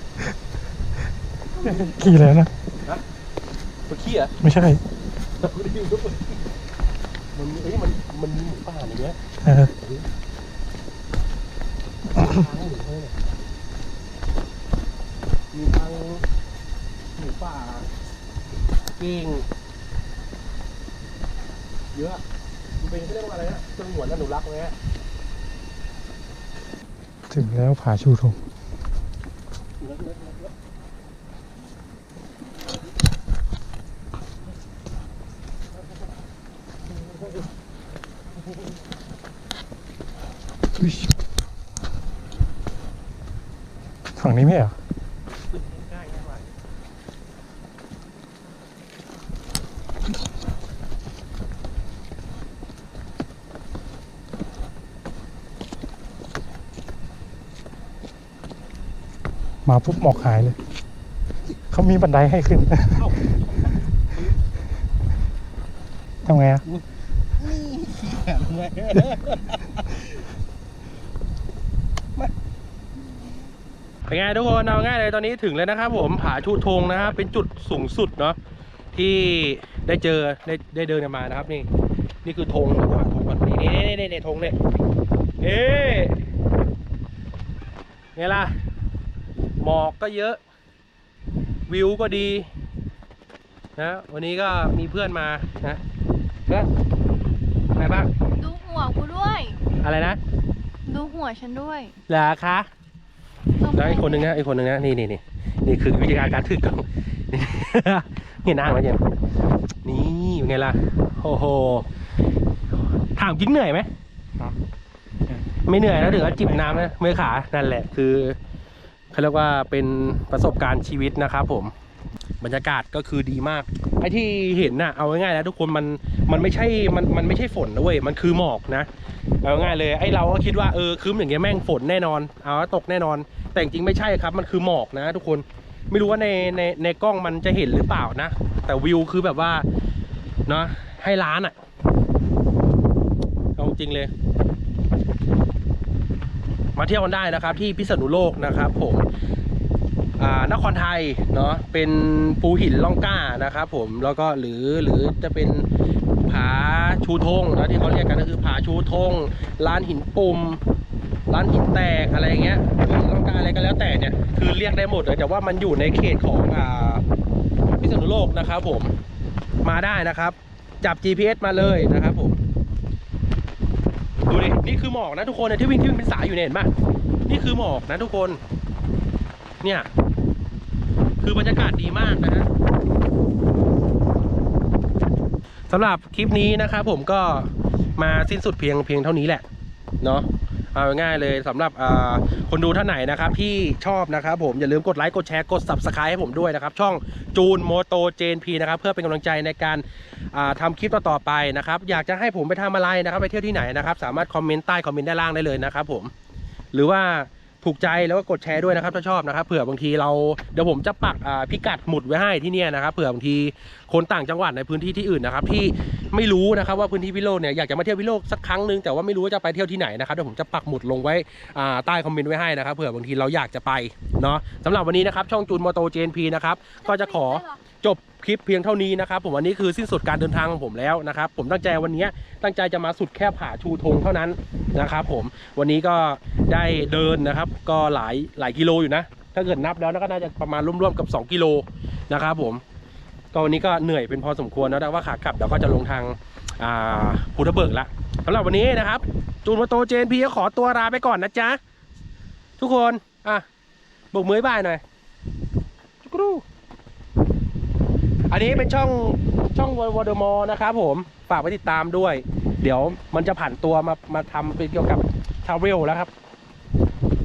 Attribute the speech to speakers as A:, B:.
A: ขี่เลยนะ
B: มันขี้เหรอ
A: ไม่ใช่
B: มันเอ้ยมันมันมีหมูป่าอย่างเงี้ย
A: เออ
B: ทางหมูเลยเนี่ยมีทางหมูป่าเก่งเยอะมันเป็นเรื่องอะไรนะสงวนอนุรักษ์เลยฮะ
A: ถึงแล้วผาชูธงฝั่งนี้ไม่เหรอ
B: ง่ายง่ายมาก
A: มาปุ๊บหมอกหายเลย เขามีบันไดให้ขึ้นทำไงอะ
B: แอบเป็นไงทุกคนเอาง่ายเลยตอนนี้ถึงแล้วนะครับผมผาชูธงนะครับเป็นจุดสูงสุดเนาะที่ได้เจอได้ได้เดินมานะครับนี่ นี่คือธงเดี๋ยวผมหาธงก่อนนี่นี่นี่นี่นี่ธงเนี่ยนี่ไงล่ะ หมอกก็เยอะ วิวก็ดีนะวันนี้ก็มีเพื่อนมานะเพื่อนอะไรบ้าง
C: ดูหัวกูด้วย
B: อะไรนะ
C: ดูหัวฉันด้วย
B: เหรอคะแล้วอีกคนนึงนะอีกคนนึงนะนี่นี่นี่นี่คือวิธีการการถือกล้องนี่เห็นหน้าไหมเจมส์นี่เป็นไงล่ะโอ้โหถามจริงเหนื่อยไหม
A: ครับ
B: ไม่เหนื่อยแล้วถือว่าจิบน้ำนะเมื่อยขานั่นแหละคือ เขาเรียกว่าเป็นประสบการณ์ชีวิตนะครับผมบรรยากาศก็คือดีมากไอ้ที่เห็นน่ะเอาง่ายๆนะทุกคนมันมันไม่ใช่มันมันไม่ใช่ฝนนะเว้ยมันคือหมอกนะเอาง่ายเลยไอ้เราก็คิดว่าเออคืมอย่างเงี้ยแม่งฝนแน่นอนเอาตกแน่นอน แต่จริงไม่ใช่ครับ มันคือหมอกนะ ทุกคนไม่รู้ว่าในในในกล้องมันจะเห็นหรือเปล่านะ แต่วิวคือแบบว่าเนาะให้ล้านอะ่ะเอาจริงเลย มาเที่ยวกันได้นะครับ ที่พิษณุโลกนะครับ ผมนครไทยเนาะเป็นภูหินล่องกล้านะครับผมแล้วก็หรือหรือจะเป็นผาชูธงนะที่เขาเรียกกันก็คือผาชูธงลานหินปุ่มร้านหินแตกอะไรเงี้ยหินล่องกล้าอะไรก็แล้วแต่เนี่ยคือเรียกได้หมดเลยแต่ว่ามันอยู่ในเขตของอ่าพิษณุโลกนะครับผมมาได้นะครับ จับ GPS มาเลยนะครับผม ดูดิ นี่คือหมอกนะทุกคนเนี่ยที่วิ่งที่วิ่งเป็นสายอยู่เนี่ยเห็นปะนี่คือหมอกนะทุกคน เนี่ย คือบรรยากาศดีมากนะฮะสำหรับคลิปนี้นะครับผมก็มาสิ้นสุดเพียงเพียงเท่านี้แหละ เนาะ เอาง่ายเลยสำหรับคนดูท่านไหนนะครับที่ชอบนะครับผมอย่าลืมกดไลค์กดแชร์กด s u b สไคร b e ให้ผมด้วยนะครับ ช่องจูนโมโตเจนพีนะครับเพื่อเป็นกำลังใจในการทำทำคลิปต่อๆไปนะครับ อยากจะให้ผมไปทำอะไรนะครับ ไปเที่ยวที่ไหนนะครับ สามารถคอมเมนต์ใต้คอมเมนต์ด้านล่างได้เลยนะครับผมหรือว่า ถูกใจแล้วก็กดแชร์ด้วยนะครับถ้าชอบนะครับเผื่อบางทีเราเดี๋ยวผมจะปักอ่าพิกัดหมุดไว้ให้ที่เนี่ยนะครับเผื่อบางทีคนต่างจังหวัดในพื้นที่ที่อื่นนะครับที่ไม่รู้นะครับว่าพื้นที่พิโลกเนี่ยอยากจะมาเที่ยวพิโลกสักครั้งหนึงแต่ว่าไม่รู้ว่าจะไปเที่ยวที่ไหนนะครับเดี๋ยวผมจะปักหมุดลงไว้อ่าใต้คอมเมนต์ไว้ให้นะครับเผื่อบางทีเราอยากจะไปเนาะสำหรับวันนี้นะครับช่องจูนมอโตเจนพีนะครับก็จะขอ จบคลิปเพียงเท่านี้นะครับผมวันนี้คือสิ้นสุดการเดินทางของผมแล้วนะครับ ผมตั้งใจวันนี้ตั้งใจจะมาสุดแค่ผาชูธงเท่านั้นนะครับผมวันนี้ก็ได้เดินนะครับ ก็หลายหลายกิโลอยู่นะ ถ้าเกิดนับแล้วก็น่าจะประมาณร่วมๆกับ 2 กิโลนะครับผมก็วันนี้ก็เหนื่อยเป็นพอสมควรนะแต่ว่าขากลับเดี๋ยวก็จะลงทางอ่าภูทะเบิกละสำหรับวันนี้นะครับ จูนมาโตเจนพีก็ขอตัวลาไปก่อนนะจ๊ะทุกคนอะบกมือให้บายหน่อยจุกรู อันนี้เป็นช่องช่องวอร์ดมอนะครับผมฝากไปติดตามด้วย เดี๋ยวมันจะผ่านตัวมามาทำเป็นเกี่ยวกับทาวเวลแล้วครับ